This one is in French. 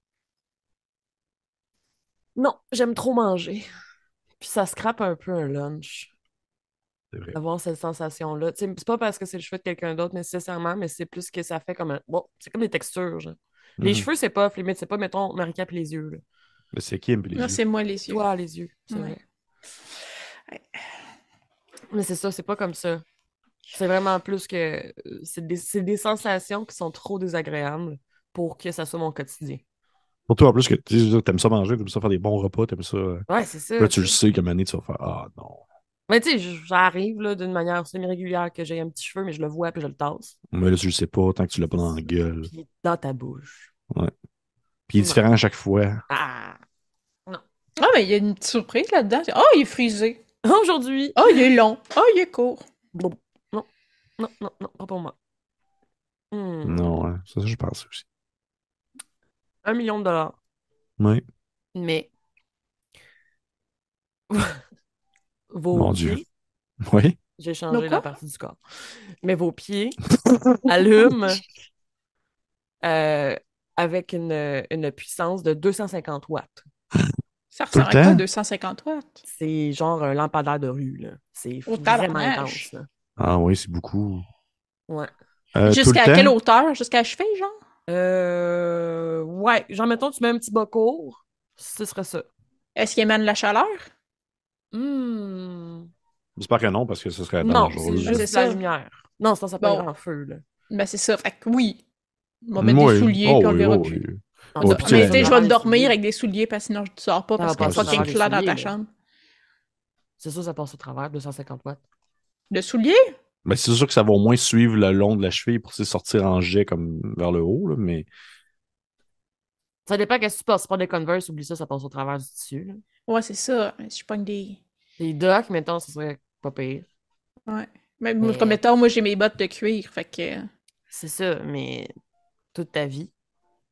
Non, j'aime trop manger. Puis ça scrape un peu un lunch, C'est vrai. avoir cette sensation-là. Tu sais, C'est pas parce que c'est le cheveu de quelqu'un d'autre nécessairement, mais c'est plus que ça fait comme un. Bon, c'est comme des textures, genre. Les Mhm. cheveux, c'est pas limite, c'est pas, mettons, Marie-Cap les yeux. Là. Mais c'est Kim, puis les Non, yeux. c'est moi les yeux. Toi, les yeux. c'est Ouais. vrai. Ouais. Mais c'est ça, c'est pas comme ça. C'est vraiment plus que. euh, C'est des, c'est des sensations qui sont trop désagréables pour que ça soit mon quotidien. Surtout en plus que tu sais, t'aimes ça manger, t'aimes ça faire des bons repas, t'aimes ça. euh, Ouais, c'est ça. Là, Mm. tu le sais qu'à un moment donné, tu vas faire Ah non. Mais tu sais, j- j'arrive là, d'une manière semi-régulière que j'ai un petit cheveu, mais je le vois puis je le tasse. Mais là, tu le sais pas tant que tu l'as pas dans la gueule. Puis dans ta bouche. Puis il est différent à chaque fois. Ah! Ah, mais il y a une petite surprise là-dedans. Ah, il est frisé. Aujourd'hui! Ah, il est long. Ah, il est court. Non, non, non, non, non, pas pour moi. Mm. Hmm. Non, hein. ça, ça, je pense aussi. Un million de dollars. Ouais. Mais. vos Mon Dieu. pieds, Oui. j'ai Nos changé quoi? la partie du corps. Mais vos pieds allument euh, avec une, une puissance de 250 watts. Ça Tout le ressemble à quoi, temps? 250 watts? C'est genre un lampadaire de rue, là. C'est Au vraiment tabarnache. intense, là. Ah oui, c'est beaucoup. Ouais. Euh, tout Jusqu'à le quelle temps? hauteur? Jusqu'à la cheville, genre? Euh, ouais, genre, mettons, tu mets un petit bas court, ce serait ça. Est-ce qu'il émane la chaleur? Hmm. J'espère que non, parce que ce serait Non, dangereux. c'est Ah, c'est juste ça. la lumière. Non, sinon, ça peut Bon. être en feu, là. Ben, c'est ça. Fait que oui. On va mettre des Oui. souliers, Oh puis on oui, verra oh plus. oui. En Ouais, tout puis cas, tu- Ah, bah, Mais tu sais, je vais c'est- dormir avec des souliers parce que sinon je ne sors pas Ça parce va qu'il pas faut sortir fucking des clair dans ta souliers, là. chambre. C'est sûr, ça passe au travers, 250 watts. Le soulier? Ben, c'est sûr que ça va au moins suivre le long de la cheville pour tu sais, sortir en jet comme vers le haut, là, mais Ça dépend qu'est-ce que tu passes. C'est pas des Converse, oublie ça, ça passe au travers du tissu. là. Ouais, c'est ça. Si je pogne des. Les docks, mettons, ce serait pas pire. Ouais. Mais Mais- comme étant, moi, j'ai mes bottes de cuir. Fait que. C'est ça, mais toute ta vie.